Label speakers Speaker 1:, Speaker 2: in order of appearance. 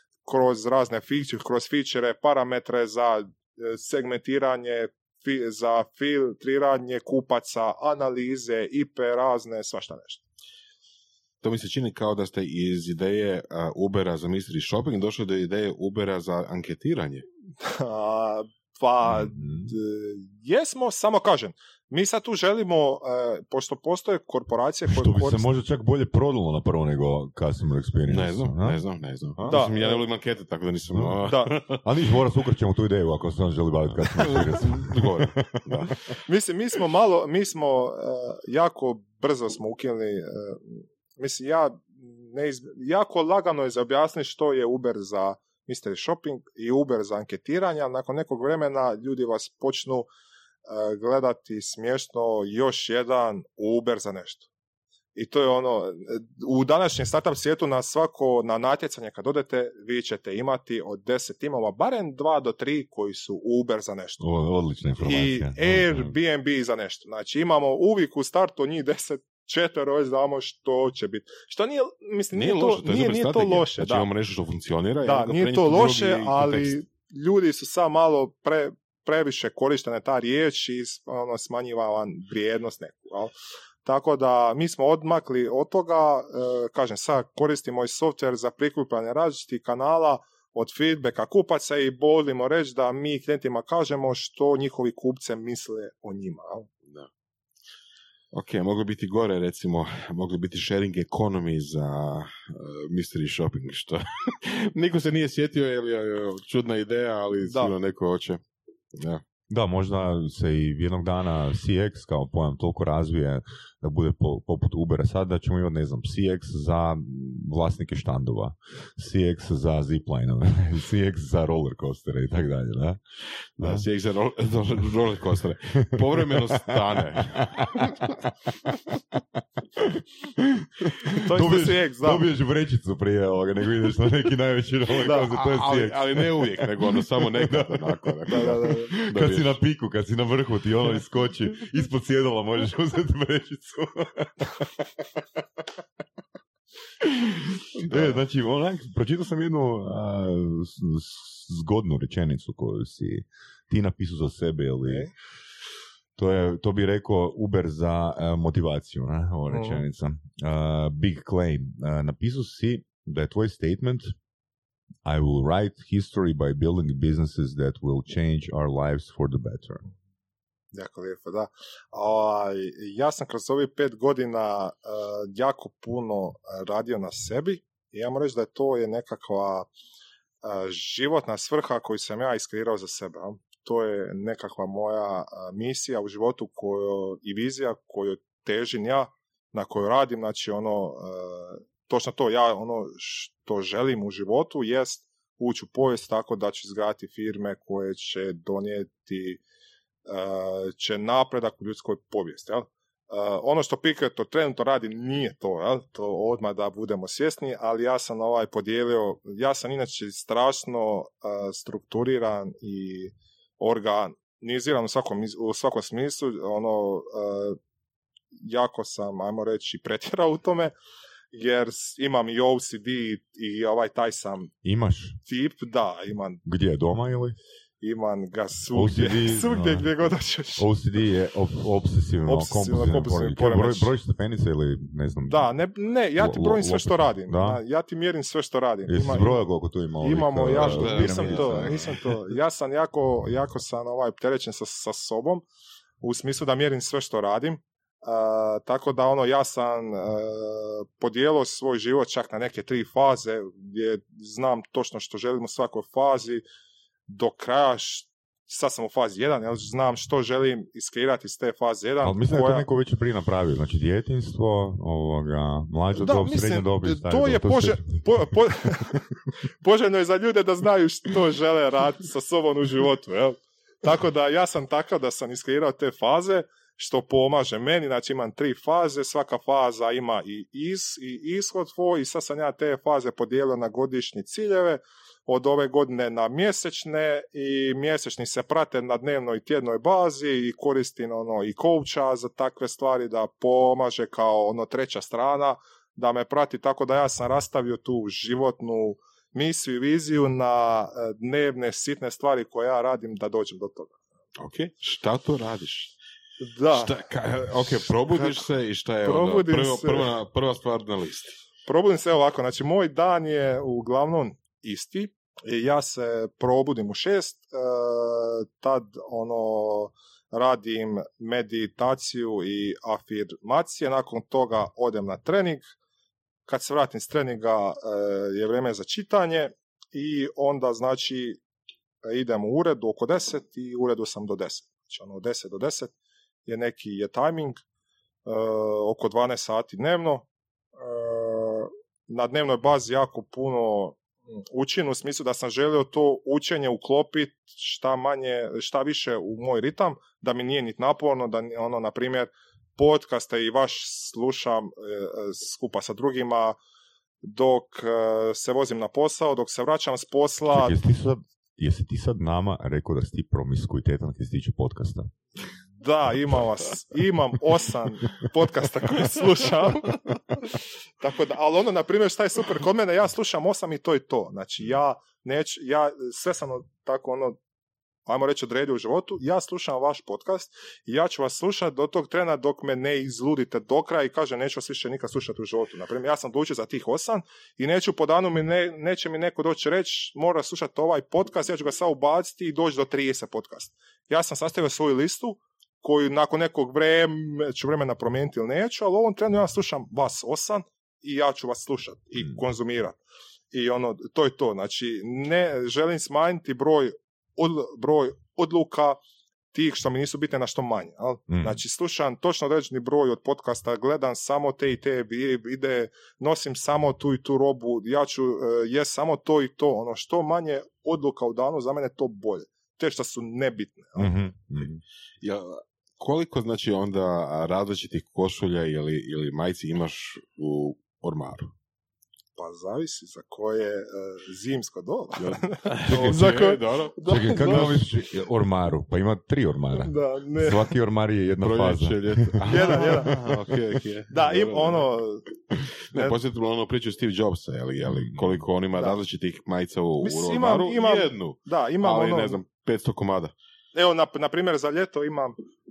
Speaker 1: kroz razne feature, kroz feature, parametre za e, segmentiranje, fi- za filtriranje kupaca, analize, IP razne, svašta nešto.
Speaker 2: To mi se čini kao da ste iz ideje Ubera za mystery shopping došli do ideje Ubera za anketiranje.
Speaker 1: A, pa,
Speaker 3: Mhm.
Speaker 1: d- jesmo, samo kažem, mi sad tu želimo, e, pošto postoje korporacije koje
Speaker 3: Što bi se
Speaker 1: koriste-
Speaker 3: možda čak bolje prodalo na prvo nego customer experience.
Speaker 2: Ne znam,
Speaker 3: a?
Speaker 2: ne znam, ne znam.
Speaker 3: A?
Speaker 1: Da.
Speaker 2: Mislim, ja ne volim ankete, tako da nisam... a,
Speaker 1: Da,
Speaker 3: A niš, mora se ukrćemo tu ideju ako se on želi baviti customer experience.
Speaker 2: Dogovor. Da.
Speaker 1: Mislim, mi smo malo, mi smo e, jako brzo smo ukinuli, e, mislim, ja ne iz- jako lagano je za objasniti što je Uber za mystery shopping i Uber za anketiranje, nakon nekog vremena ljudi vas počnu e, gledati smiješno još jedan Uber za nešto. I to je ono, u današnjem startup svijetu na svako, na natjecanje kad odete, vi ćete imati od 10 timova barem dva do tri koji su Uber za nešto
Speaker 3: O, odlična
Speaker 1: i
Speaker 3: informacija.
Speaker 1: Airbnb za nešto. Znači imamo uvijek u startu njih deset četvero već znamo što će biti. Što nije, mislim, nije,
Speaker 2: Nije
Speaker 1: to,
Speaker 2: loše, to je
Speaker 1: nije, nije to loše.
Speaker 2: Znači
Speaker 1: da,
Speaker 2: imamo nešto što funkcionira.
Speaker 1: da nije to loše, ali
Speaker 2: kontekst.
Speaker 1: ljudi su sad malo pre, previše korištene ta riječ i ono, smanjiva vrijednost neku. jel? Tako da mi smo odmakli od toga, e, kažem sad koristimo i software za prikupljanje različitih kanala od feedbacka kupaca i volimo reći da mi klijentima kažemo što njihovi kupce misle o njima. jel?
Speaker 2: Ok, moglo biti gore, recimo, mogli biti sharing economy za uh, mystery shopping, što niko se nije sjetio, jer je čudna ideja, ali sigurno neko hoće. Da.
Speaker 3: Da, možda se i jednog dana CX kao pojam toliko razvije da bude po- poput Ubera sad da ćemo imati, ne znam, CX za vlasnike štandova, CX za ziplinove, CX za roller coastere i tako dalje, da?
Speaker 2: Da, sjek za roller, roller coastere. Povremeno stane.
Speaker 1: To je
Speaker 3: dobiješ,
Speaker 1: CX, da.
Speaker 3: dobiješ vrećicu prije ovoga, nego ideš na neki najveći roller
Speaker 1: Da,
Speaker 3: coaster, to je
Speaker 2: ali,
Speaker 3: CX.
Speaker 2: ali ne uvijek, nego ono samo nekad. Onako,
Speaker 1: Da, da, da.
Speaker 3: Kad si na piku, kad si na vrhu, ti ono iskoči, ispod sjedala možeš uzeti vrećicu. E, znači, onak, pročitao sam jednu a, zgodnu rečenicu koju si ti napisao za sebe, ili...
Speaker 1: E?
Speaker 3: To, je, to bi rekao Uber za e, motivaciju, ne, ova rečenica. A, big claim. A, napisao si da je tvoj statement I will write history by building businesses that will change our lives for the better.
Speaker 1: Jako lijepo, da. Ovaj, ja sam kroz ovih pet godina eh, jako puno eh, radio na sebi i ja moram reći da je to je nekakva eh, životna svrha koju sam ja iskreirao za sebe. To je nekakva moja misija u životu koju, i vizija koju težim ja, na kojoj radim, znači ono, točno to, ja ono što želim u životu jest ući u povijest tako da ću izgraditi firme koje će donijeti će napredak u ljudskoj povijesti. Jel? Uh, ono što Piketto trenutno radi nije to, jel? to odmah da budemo svjesni, ali ja sam ovaj podijelio, ja sam inače strašno uh, strukturiran i organiziran u svakom, u svakom smislu, ono, jako sam, ajmo reći, pretjerao u tome, jer imam i OCD i ovaj taj sam
Speaker 3: Imaš?
Speaker 1: tip, da, imam
Speaker 3: Gdje, doma ili?
Speaker 1: Imam ga svugdje,
Speaker 3: OCD,
Speaker 1: svugdje
Speaker 3: no.
Speaker 1: gdje god hoćeš.
Speaker 3: OCD je op- obsesivno,
Speaker 1: Obsesivno
Speaker 3: kompulsivno. Broj, broj stepenice ili ne znam.
Speaker 1: Da, ne, ne, ja ti brojim sve što radim.
Speaker 3: Da.
Speaker 1: Ja ti mjerim sve što radim.
Speaker 3: Jesi
Speaker 1: Ima-
Speaker 3: zbrojao koliko tu ima ovih,
Speaker 1: Imamo, ja
Speaker 2: da,
Speaker 1: nisam
Speaker 3: piramida,
Speaker 1: to, nisam to. Ja sam jako, jako sam ovaj opterećen sa, sa sobom, u smislu da mjerim sve što radim. Uh, tako da ono, ja sam uh, podijelio svoj život čak na neke tri faze, gdje znam točno što želim u svakoj fazi, do kraja, š- sad sam u fazi 1, jel, znam što želim iskreirati iz te faze 1.
Speaker 3: Ali mislim da je to neko već prije napravio. Znači, djetinstvo, ovoga, mlađa
Speaker 1: Da,
Speaker 3: dob,
Speaker 1: mislim,
Speaker 3: srednja dob i
Speaker 1: to je pože, po, po, poželjno je za ljude da znaju što žele raditi sa sobom u životu, jel? Tako da ja sam takav da sam iskreirao te faze, što pomaže meni, znači imam tri faze, svaka faza ima i, is, i ishod svoj i sad sam ja te faze podijelio na godišnje ciljeve, od ove godine na mjesečne i mjesečni se prate na dnevnoj i tjednoj bazi i koristim ono i coacha za takve stvari da pomaže kao ono treća strana da me prati tako da ja sam rastavio tu životnu misiju i viziju na e, dnevne sitne stvari koje ja radim da dođem do toga.
Speaker 2: Ok, šta to radiš?
Speaker 1: Da,
Speaker 2: Šta, ka, ok, probudiš se i šta je onda
Speaker 1: Probudim
Speaker 2: prva,
Speaker 1: se.
Speaker 2: prva, prva stvar na listi?
Speaker 1: probudim se ovako, znači moj dan je uglavnom isti, ja se probudim u šest, e, tad ono radim meditaciju i afirmacije, nakon toga odem na trening, kad se vratim s treninga e, je vrijeme za čitanje i onda znači idem u ured oko 10 i u uredu sam do 10. Znači ono od 10 do 10 je neki je timing, e, oko 12 sati dnevno. Na dnevnoj bazi jako puno učim u smislu da sam želio to učenje uklopiti šta manje, šta više u moj ritam, da mi nije niti naporno, da ono, na primjer, podcaste i vaš slušam e, e, skupa sa drugima dok e, se vozim na posao, dok se vraćam s posla.
Speaker 3: Čekaj, jesi ti sad, jesi ti sad nama rekao da si ti promiskuitetan kad se tiče podcasta?
Speaker 1: Da, imam vas, imam osam podcasta koje slušam. Tako da, ali ono, na primjer, šta je super kod mene, ja slušam osam i to je to. Znači, ja neću, ja sve sam tako ono, ajmo reći, odredio u životu, ja slušam vaš podcast i ja ću vas slušati do tog trena dok me ne izludite do kraja i kaže neću vas više nikad slušati u životu. Naprimjer, ja sam odlučio za tih osam i neću po danu mi ne, neće mi neko doći reći mora slušati ovaj podcast, ja ću ga sad ubaciti i doći do 30 podcast. Ja sam sastavio svoju listu koju nakon nekog vremena ću vremena promijeniti ili neću, ali u ovom trenu ja slušam vas osam i ja ću vas slušati i
Speaker 3: Mm.
Speaker 1: konzumirati. I ono, to je to. Znači, ne želim smanjiti broj, od, broj odluka tih što mi nisu bitne na što manje. jel?
Speaker 3: Mm.
Speaker 1: Znači, slušam točno određeni broj od podcasta, gledam samo te i te ide, nosim samo tu i tu robu, ja ću uh, jest samo to i to. Ono, što manje odluka u danu, za mene je to bolje. Te što su nebitne.
Speaker 3: Mhm, mhm.
Speaker 2: Ja, koliko znači onda različitih košulja ili, ili majci imaš u ormaru?
Speaker 1: Pa zavisi za koje e, zimsko doba.
Speaker 2: Čekaj,
Speaker 1: Za koje-
Speaker 2: dobro.
Speaker 1: Da,
Speaker 3: Čekaj, kako
Speaker 1: da.
Speaker 3: misliš ormaru? Pa ima tri ormara.
Speaker 1: Da, ne.
Speaker 3: Svaki ormar je jedna faza.
Speaker 2: Proljeće, ljeto. Aha,
Speaker 1: Jedan, jedan.
Speaker 2: aha, okej, okej.
Speaker 1: Da, im ono...
Speaker 2: Ne, posjetimo ono priču Steve Jobsa, jeli, jeli, koliko on ima
Speaker 1: Da.
Speaker 2: različitih majica u,
Speaker 1: Mislim,
Speaker 2: u
Speaker 1: imam-
Speaker 2: ormaru,
Speaker 1: imam-
Speaker 2: jednu,
Speaker 1: Da, imam
Speaker 2: ali
Speaker 1: ono...
Speaker 2: ne znam, 500 komada.
Speaker 1: Evo, na, na primjer, za ljeto imam